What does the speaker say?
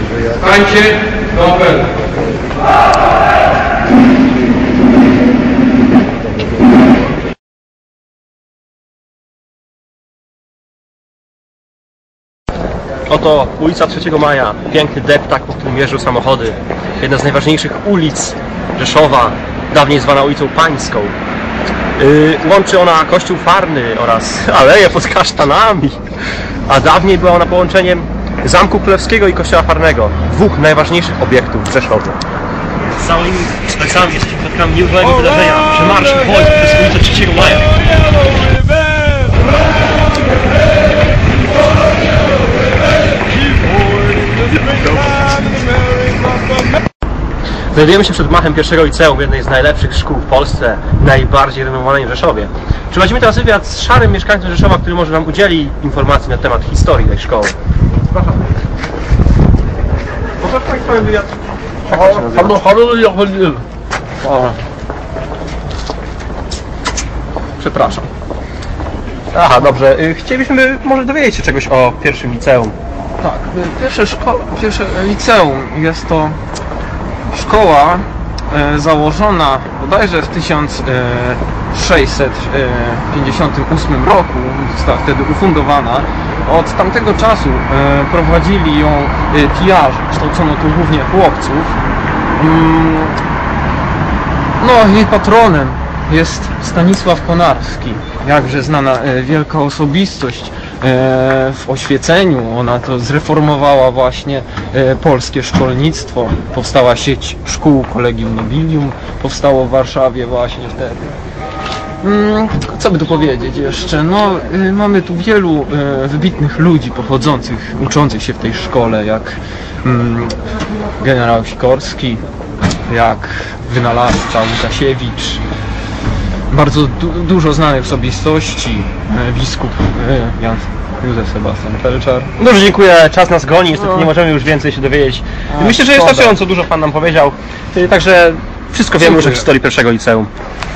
Stańcie do apelu. Oto ulica 3 Maja, piękny deptak, po którym jeżdżą samochody. Jedna z najważniejszych ulic Rzeszowa, dawniej zwana ulicą Pańską. Yy, łączy ona kościół farny oraz aleję pod kasztanami. A dawniej była ona połączeniem Zamku Królewskiego i Kościoła Farnego, dwóch najważniejszych obiektów w Rzeszowie. Za moimi plecami jesteśmy świadkami niezwykłego wydarzenia. Przemarszu wojsk przez ulicę 3 Maja. Znajdujemy się przed machem pierwszego liceum, jednej z najlepszych szkół w Polsce, najbardziej renomowanej w Rzeszowie. Prowadzimy teraz wywiad z szarym mieszkańcem Rzeszowa, który może nam udzieli informacji na temat historii tej szkoły. Zapraszam. Może Państwa wywiad? Się nazywa? Przepraszam. Aha, dobrze. Y, Chcielibyśmy może dowiedzieć się czegoś o pierwszym liceum. Tak, y, pierwsze, szko- pierwsze liceum jest to szkoła e, założona bodajże w 1658 roku, została wtedy ufundowana. Od tamtego czasu e, prowadzili ją e, tijarzy, kształcono tu głównie chłopców. Mm, No, jej patronem jest Stanisław Konarski, jakże znana e, wielka osobistość w oświeceniu. Ona to zreformowała właśnie e, polskie szkolnictwo. Powstała sieć szkół Collegium Nobilium, powstało w Warszawie właśnie wtedy. Mm, Co by tu powiedzieć jeszcze? No, y, mamy tu wielu y, wybitnych ludzi pochodzących, uczących się w tej szkole, jak mm, generał Sikorski, jak wynalazca Łukasiewicz, bardzo du dużo znanych osobistości, e, biskup e, Jan Józef Sebastian Felczar. Bardzo dziękuję, czas nas goni, niestety No. nie możemy już więcej się dowiedzieć. A, Myślę, że wystarczająco dużo Pan nam powiedział, Y, także wszystko wiemy już o historii pierwszego liceum.